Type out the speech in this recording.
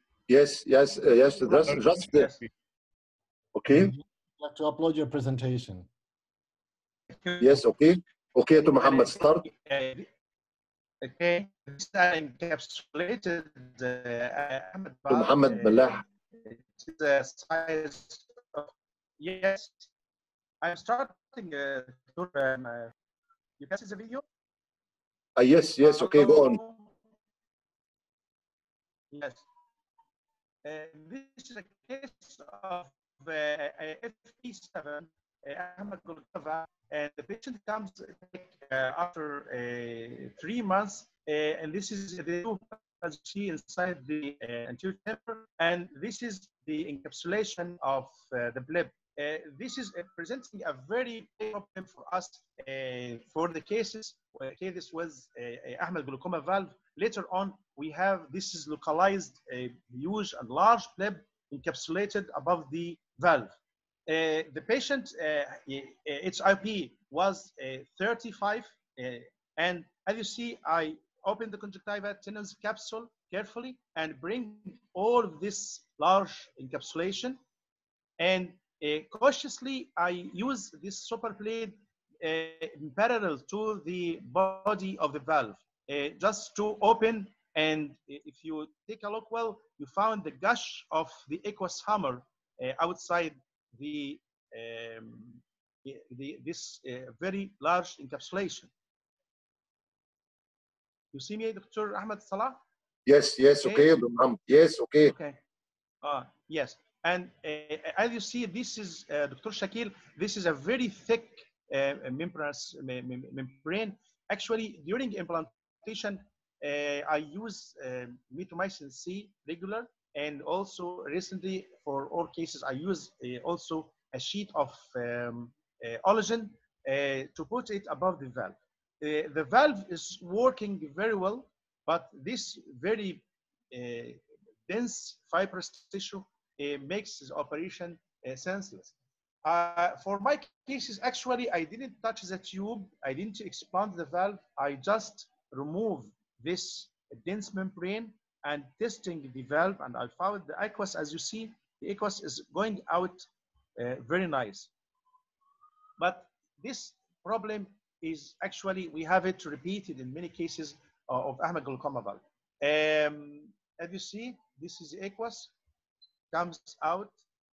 Yes, yes, uh, yes. Just, just Yes. okay. You have to upload your presentation. Yes, okay. Okay, to Muhammad, start. Okay, this encapsulated uh, Muhammad uh, the size of, yes. I'm starting uh, to, um, uh, you can see the video? Uh, yes, yes, okay, go on. Yes. Uh, this is a case of uh, FP7, uh, Golgova, and the patient comes uh, after uh, three months, and this is the as inside the anterior chamber, and this is the encapsulation of the bleb. uh, this is uh, presenting a very big problem for us uh, for the cases where this was uh, Ahmed glaucoma valve. Later on, we have this is localized, a huge and large bleb encapsulated above the valve. Uh, the patient uh, its IP was uh, 35, uh, and as you see, I open the conjunctiva tenons capsule carefully and bring all of this large encapsulation, and uh, cautiously I use this super plate uh, in parallel to the body of the valve, uh, just to open. And if you take a look well, you found the gush of the aqueous humor uh, outside the, um, the, this uh, very large encapsulation. You see me, Dr. Ahmed Salah? Yes, yes, Okay. okay, Yes, okay. Okay. Uh, yes. And uh, as you see, this is, uh, Dr. Shakeel, this is a very thick uh, membranous mem- mem- membrane. Actually, during implantation, uh, I use uh, mitomycin C regular, and also recently for all cases, I use uh, also a sheet of um, uh, collagen uh, to put it above the valve. Uh, the valve is working very well, but this very uh, dense fibrous tissue uh, makes the operation uh, senseless. Uh, for my cases, actually, I didn't touch the tube. I didn't expand the valve. I just removed this dense membrane and testing the valve, and I found the aqueous, as you see, the aqueous is going out uh, very nice. But this problem is actually, we have it repeated in many cases uh, of Ahmed glaucoma valve. Um, as you see, this is aqueous, comes out,